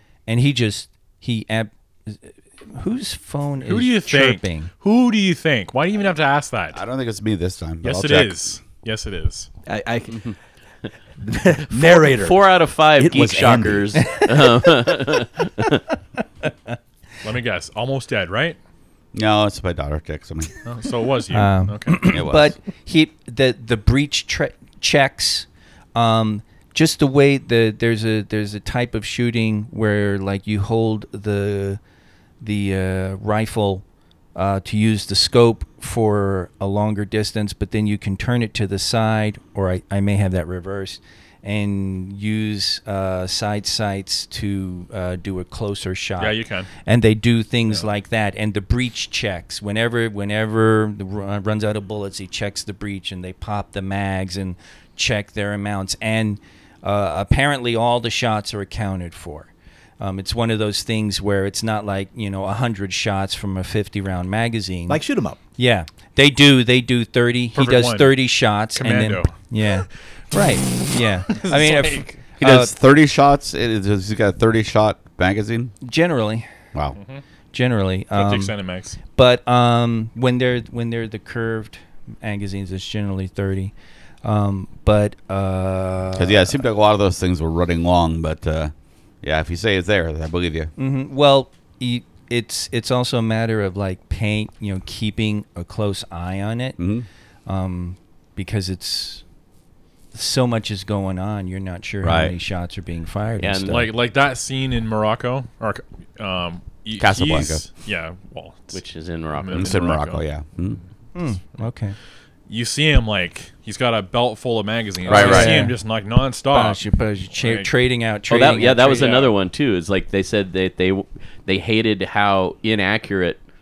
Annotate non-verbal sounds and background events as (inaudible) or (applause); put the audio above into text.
and he just he ab- whose phone who is do you think? chirping? Who do you think? Why do you even have to ask that? I don't think it's me this time. yes, it it is. is. Yes, it is. I, I (laughs) narrator. Four out of five It geek was Andy. shockers. Let me guess. Almost dead, right? No, it's my daughter texting me. Oh, so it was you. okay. It was. But he the the breach tre- checks, um, just the way the there's a there's a type of shooting where like you hold the the uh, rifle uh, to use the scope for a longer distance, but then you can turn it to the side, or I, I may have that reversed, and use uh, side sights to uh, do a closer shot. Yeah, you can. And they do things like that, and the breech checks whenever whenever the ru- uh, runs out of bullets, he checks the breech, and they pop the mags and check their amounts, and uh, apparently all the shots are accounted for. Um, it's one of those things where it's not like you know hundred shots from a fifty-round magazine. like shoot 'em up. yeah, they do. They do thirty. Perfect he does one. thirty shots, Commando. and then (laughs) yeah, right. Yeah, I mean, if- uh, he does thirty shots. It is, he's got a thirty shot magazine. generally, Wow. generally. (clears throat) Don't um, take Cinemax. but um, when they're when they're the curved magazines, it's generally thirty. Um, but uh, 'Cause, yeah, it seemed like a lot of those things were running long, but uh, yeah, if you say it's there, I believe you. mhm, well, y- it's it's also a matter of like paying, you know, keeping a close eye on it, Mm-hmm. Mhm. um, because it's so much is going on. You're not sure how Right. many shots are being fired. Yeah, and and stuff. Like like that scene in Morocco or um he- Casablanca. he's- Yeah, well, it's- which is in Morocco. Mm. It's in Morocco, Morocco. yeah. Mhm. okay. you see him like he's got a belt full of magazines. Right, you right. see him just like nonstop. Bosh, bosh, cha- uh, Like- trading out, Oh, trading. that, yeah, out, that was trading out. another one too. Is like they said that they they hated how inaccurate